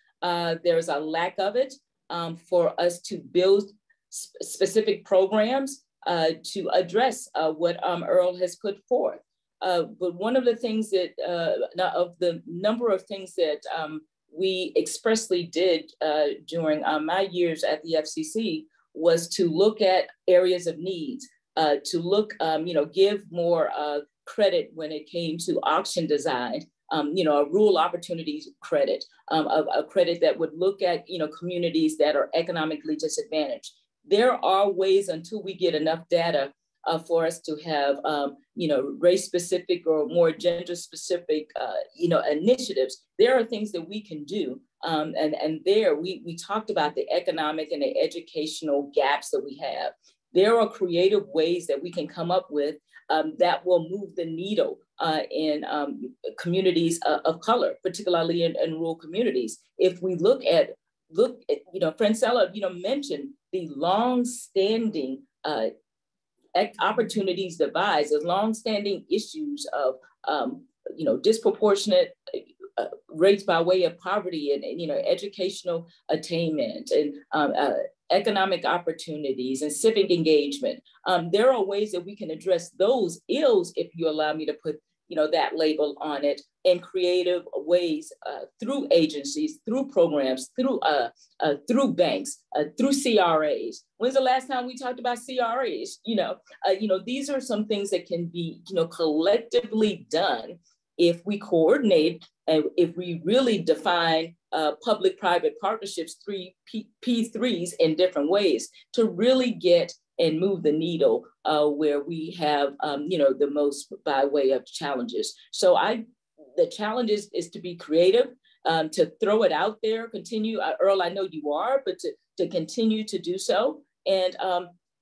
Uh, there's a lack of it um, for us to build sp specific programs uh, to address uh, what um, Earl has put forth. Uh, but one of the things that, uh, of the number of things that um, we expressly did uh, during uh, my years at the FCC was to look at areas of needs, to look, um, you know, give more credit when it came to auction design um, you know, a rural opportunities credit, um, a, a, credit that would look at, you know, communities that are economically disadvantaged. There are ways until we get enough data uh, for us to have, um, you know, race specific or more gender specific, uh, you know, initiatives. There are things that we can do. Um, and, and there we, we talked about the economic and the educational gaps that we have. There are creative ways that we can come up with um, that will move the needle uh, in um, communities uh, of color, particularly in, in, rural communities. If we look at, look at, you know, Francella, you know, mentioned the long-standing uh, opportunities devised as long-standing issues of, um, you know, disproportionate uh, rates by way of poverty and, and, you know educational attainment and um, uh, economic opportunities and civic engagement. Um, there are ways that we can address those ills, if you allow me to put you know, that label on it in creative ways uh, through agencies, through programs, through uh, uh, through banks, uh, through CRAs. When's the last time we talked about CRAs? You know, uh, you know, these are some things that can be, you know, collectively done if we coordinate and if we really define uh, public-private partnerships, three P- P3s in different ways to really get and move the needle uh, where we have, um, you know, the most by way of challenges. So I, the challenge is, is to be creative, um, to throw it out there, continue. Uh, Earl, I know you are, but to, to continue to do so. And um,